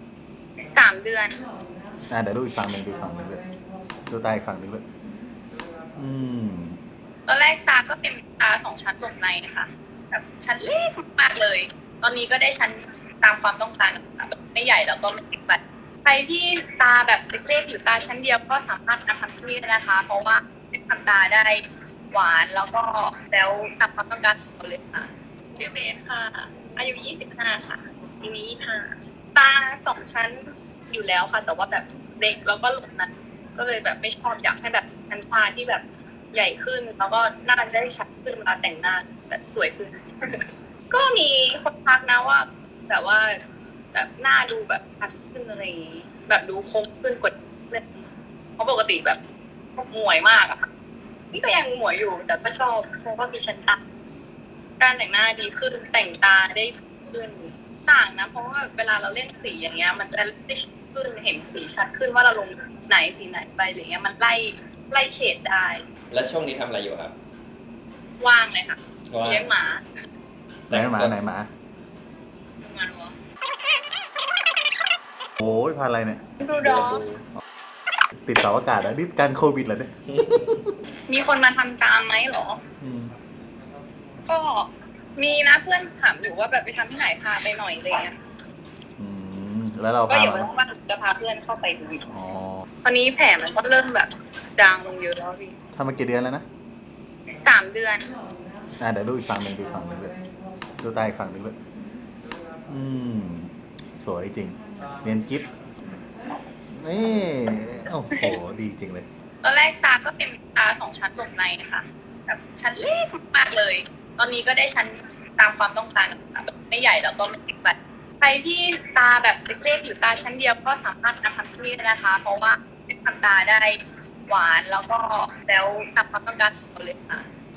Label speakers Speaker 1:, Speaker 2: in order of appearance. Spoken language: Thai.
Speaker 1: สามเดือน
Speaker 2: อ่าเดี๋ยวดูอีกฝั่งหนึ่งดูอีกฝั่งหนึ่งเลยดูตาอีกฝั่งหนึ่งเลยอืม
Speaker 1: ตอนแรกตาก็เป็นตาสองชั้นตรงในค่ะแบบชั้นเล็กมากเลย ตอนนี้ก็ได้ชั้นตามความต้องการค่ะแบบไม่ใหญ่แล้วก็ไม่ติดบัดใครที่ตาแบบเล็กๆหรือตาชั้นเดียวก็สามารถมาทำที่นี่ได้นะคะ เพราะว่าเป็นทำตาได้หวานแล้วก็แล้วตามความต้องการของเราเลยค่ะ ชื่อเบสค่ะ อายุ 25 ค่ะปีนี้25ตาสองชั้นอยู่แล้วค่ะ แต่ว่าแบบเล็กแล้วก็หลงนั้นก็เลยแบบไม่ชอบอยากให้แบบชั้นตาที่แบบใหญ่ขึ้น แล้วก็หน้าจะได้ชัดขึ้นเวลาแต่งหน้าแบบสวยขึ้น ก็มีคนทักนะว่า แบบว่าแบบหน้าดูแบบชัดขึ้นอะไรอย่างงี้แบบดูคมขึ้นกว่าเดิมเพราะปกติแบบหมวยมากอะค่ะนี่ก็ยังหมวยอยู่แต่ก็ชอบเพราะว่ามีชั้นตา การแต่งหน้าดีขึ้นแต่งตาได้ขึ้นต่างนะเพราะว่าเวลาเราเล่นสีอย่างเงี้ย มันจะได้ชัดขึ้นเห็นสีชัดขึ้นว่าเราลงสีไหนสีไหนไปอะไรเงี้ยมันไล่ไล่เฉดได้
Speaker 3: แล้วช่วงนี้ทำอะไรอยู่ครับ
Speaker 1: ว่างเลยค่ะ
Speaker 3: ว่า
Speaker 1: เลี้ยงหมา
Speaker 2: ไหนหมาไหนหมา
Speaker 1: ทำงานวะ
Speaker 2: โอ้ยพันอะไรเนี่ย
Speaker 1: ดูดอก
Speaker 2: ติดเสาอากาศอะนี่การโควิดเหรอเนี่ย
Speaker 1: มีคนมาทำตามไหมเหรอ
Speaker 2: อืม
Speaker 1: ก็มีนะเพื่อนถามอยู่ว่าแบบไปทำที่ไหนพาไปหน่อยอะไรเงี้ย
Speaker 2: อืมแล้วเรา
Speaker 1: ก็
Speaker 2: พา
Speaker 1: เดี๋ยว
Speaker 2: มา
Speaker 1: ว่างๆจะพาเพื่อนเข้าไปดูอีก
Speaker 2: อ๋อ
Speaker 1: ตอนนี้แผลมันก็เริ่มแบบจางลงเยอะแล้วพี่
Speaker 2: ทำมากี่เดือนแล้วนะ
Speaker 1: สามเดือน
Speaker 2: อ่าเดี๋ยวดูอีกฝั่งหนึ่งดูอีกฝั่งหนึ่งเลยดูตาอีกฝั่งหนึ่งเลยอืม สวยจริงเนียนกิ๊บนี่โอ้โหดีจริงเลย
Speaker 1: ตอนแรกตาก็เป็นตาสองชั้นตรงในค่ะแบบชั้นเล็กมากเลย ตอนนี้ก็ได้ชั้นตามความต้องการค่ะแบบไม่ใหญ่แล้วก็ไม่ติดบัดใครที่ตาแบบเล็กๆหรือตาชั้นเดียวก็สามารถมาทำที่นี่ได้นะคะ เพราะว่าเป็นทำตาได้หวานแล้วก็แล้วตามความต้องการของเราเลยค่ะ